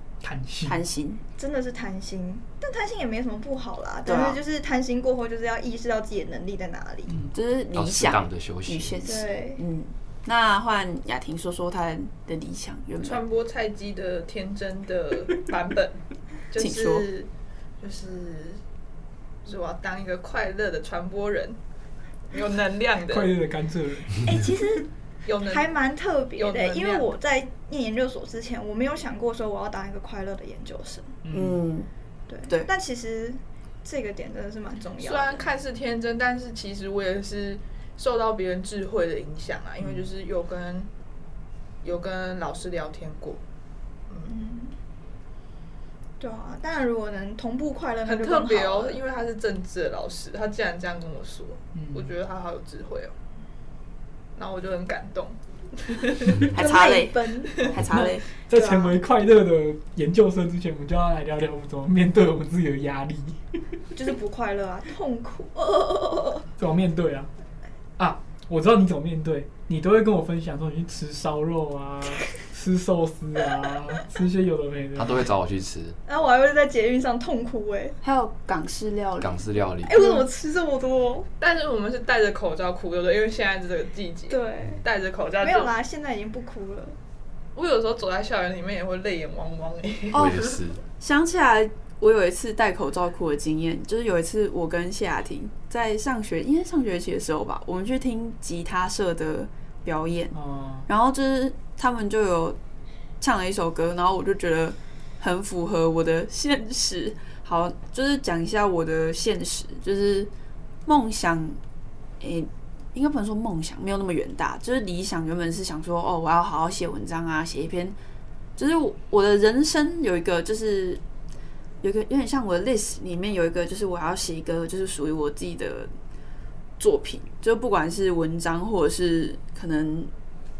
贪心，贪心，真的是贪心，但贪心也没什么不好啦。对啊但是就是贪心过后，就是要意识到自己的能力在哪里。就是要理哦适想当的休与现对息，实。嗯，那换雅婷说说她的理想原本传播菜鸡的天真的版本，就请说是就是就是我要当一个快乐的传播人，有能量快的，乐的甘蔗人，哎、其实有能还蛮特别有能的，量因为我在念研究所之前，我没有想过说我要当一个快乐的研究生。嗯，嗯，对对但其实这个点真的是蛮重要虽然的。看似天真，但是其实我也是受到别人智慧的影响啊，因为就是有跟有跟老师聊天过，嗯对啊，当然如果能同步快乐，那很就特更欸别好哦了，因为他是政治的老师，他竟然这样跟我说，嗯我觉得他好有智慧哦，然后我就很感动。还差泪嘞，奔。还差嘞，在成为快乐的研究生之前，我们就要来聊聊我们怎么面对我们自己的压力，就是不快乐啊，痛苦。 哦哦哦哦哦怎么面对啊？啊，我知道你怎么面对，你都会跟我分享说你去吃烧肉 啊，吃寿司啊，吃一些有的没的。他都会找我去吃然后我还会在捷运上痛哭哎、 还有港式料理，港式料理哎、。为什么吃这么多？但是我们是戴着口罩哭，对不对？因为现在是这个季节，对，戴着口罩就没有。啦，现在已经不哭了。我有时候走在校园里面也会泪眼汪欸汪诶、我也是，想起来，我有一次戴口罩哭的经验，就是有一次我跟谢雅婷在上学，应该上学期的时候吧，我们去听吉他社的表演，啊，然后就是他们就有唱了一首歌，然后我就觉得很符合我的现实。好，就是讲一下我的现实，就是梦想，诶、应该不能说梦想，没有那么远大，就是理想原本是想说，哦，我要好好写文章啊，写一篇，就是我我的人生有一个就是。有一个有点像我的 list 里面有一个，就是我要写一个就是属于我自己的作品，就不管是文章或者是可能